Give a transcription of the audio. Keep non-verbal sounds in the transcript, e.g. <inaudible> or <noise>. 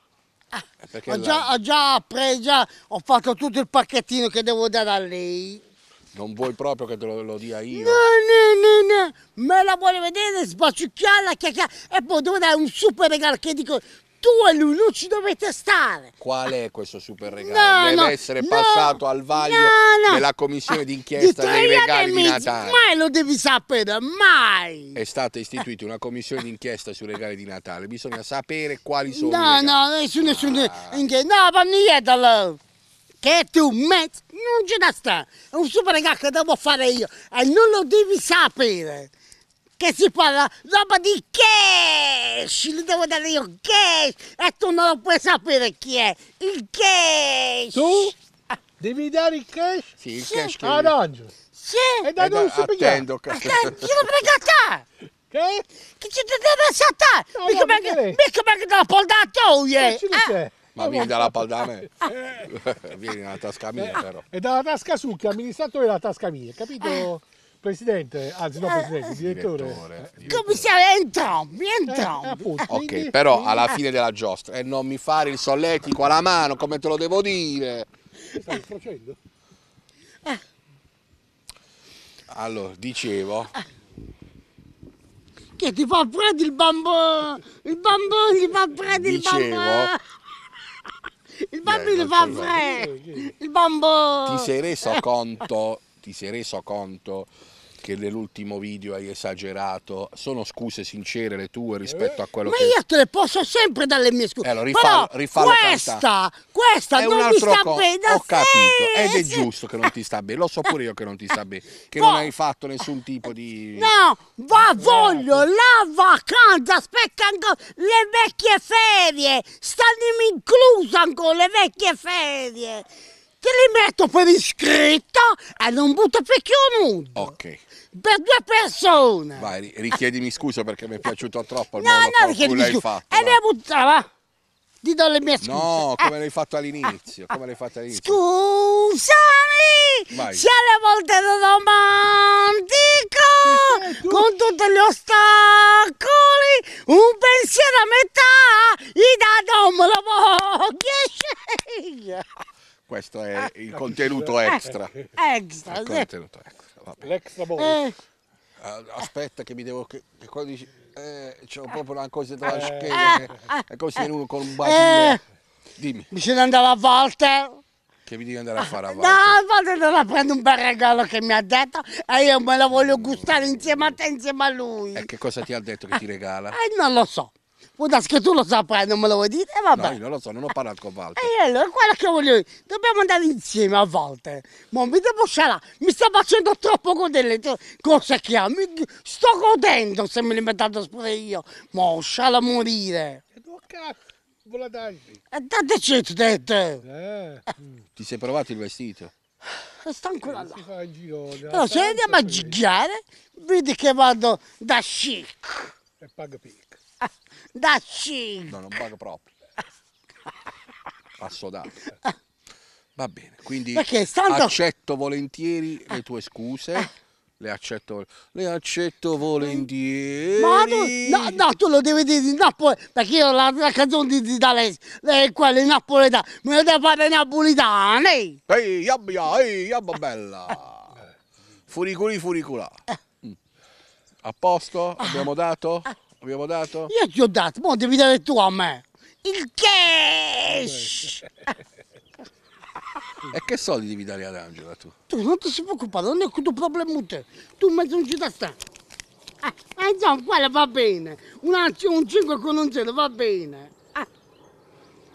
Eh, Perché Ho già, ho già preso, ho fatto tutto il pacchettino che devo dare a lei. non vuoi proprio che te lo, lo dia io? No, no, no, no, me la vuole vedere, sbaciucchiarla, chiacchierare e poi devo dare un super regalo che dico, tu e lui non ci dovete stare. Qual è questo super regalo? No, Deve no, essere no, passato al vaglio della commissione d'inchiesta di dei regali di mezzo, Natale. Mai lo devi sapere, mai. È stata istituita una commissione d'inchiesta sui regali di Natale. Bisogna sapere quali sono No, no, nessuno, nessuno, Ah. che- no, ma niente, allora. Che tu metti, non ce ne sta. È un super regalo che devo fare io e non lo devi sapere. Che si parla roba di cash, li devo dare io cash e tu non lo puoi sapere chi è il cash. Tu devi dare il cash Sì, il Sì. cash che... ad Angelo. Sì, E da Eh, dove si pigliare? attendo. che- che chi lo prega a te? Che? Che ci deve saltare? No, mica no, perché, perché? mica perché te la poldatoia. Che ci Eh, sei? Ma vieni dalla pal da me. <laughs> Vieni nella tasca mia però. E dalla tasca su che amministratore della tasca mia, capito? Presidente, anzi no presidente, direttore. Direttore, Eh, direttore. Commissario, entrambi, eh, entrambi. Ok, però alla fine della giostra e non mi fare il solletico alla mano come te lo devo dire. Stai facendo? Allora, dicevo, Che ti fa prendere il bambù, il bambù, gli fa prendere il Dicevo- bambù. Il bambino Eh, fa freddo, il bambù. ti sei reso conto, ti sei reso conto che nell'ultimo video hai esagerato? Sono scuse sincere le tue rispetto a quello Ma che io te le posso sempre dare le mie scuse. Eh, allora, rifallo- Però rifallo questa, questa è non un mi sta bene. Ho capito, ed è sì. giusto che non ti sta bene, lo so pure io che non ti sta bene, che No. non hai fatto nessun tipo di... No, va voglio la vacanza, aspetta ancora le vecchie ferie, stanno incluse ancora le vecchie ferie. Te li metto per iscritto e non butto picchio nudo. Ok, Per due persone. vai, ri- richiedimi scusa perché mi è piaciuto troppo il no, modo no, con cui l'hai scu- fatto. E vai. ne buttava. Ti do le mie scuse. No, Eh, come l'hai fatto all'inizio, come l'hai fatto all'inizio. Scusami Vai. se alle volte romantico con tutti gli ostacoli un pensiero a metà i da non me lo voglio scegliere Questo è il contenuto extra. Il extra sì. contenuto extra. L'extra bonus. Eh, Ah, Aspetta che mi devo... Che, che quando dici... Eh, c'ho proprio una cosa tra la Eh. scheda, che è come se uno con un basile... Eh. Dimmi, bisogna andare a volte che mi devi andare a fare a no, volte? a volte devo prendere un bel regalo che mi ha detto e io me lo voglio gustare insieme a te, insieme a lui. E che cosa ti ha detto che ti regala? Eh, non lo so. Può darsi che tu lo saprai, non me lo vuoi dire? E No, vabbè. io non lo so, non ho parlato con Walter. E allora, è quello che voglio dire. Dobbiamo andare insieme a volte. Ma mi devo scialare. Mi sta facendo troppo godere le cose che ha. Mi sto godendo se me li metto pure io. Ma sciala a morire. E tu cazzo, volatility. E date certo, dette. Eh, mm, Ti sei provato il vestito? Sta ancora là. si fa in giro. nella Però se andiamo a gigliare, vedi che vado da chic. E paga pic. Da chic. No, non pago proprio. <laughs> Assodato. Va bene, quindi tanto- accetto volentieri le tue scuse. Le accetto, le accetto volentieri. Ma tu, no, no, tu lo devi dire in Napoli, perché io la, la canzone di, di D'Alessio, lei quella in napoletano, me la devo fare in napolitano. Ehi, yabbia, ehi, yabba bella. <laughs> Furiculi, furiculà. Mm. A posto? Abbiamo dato? Abbiamo dato? Io ti ho dato, ma devi dare tu a me. Il cash! <laughs> E che soldi devi dare ad Angela tu? Tu non ti si preoccupare, non è tuo problema con te. Tu mezzo non ci da stare. Ah, eh, insomma, quello va bene. Un, un 5 con un 0 va bene. Ah. <laughs>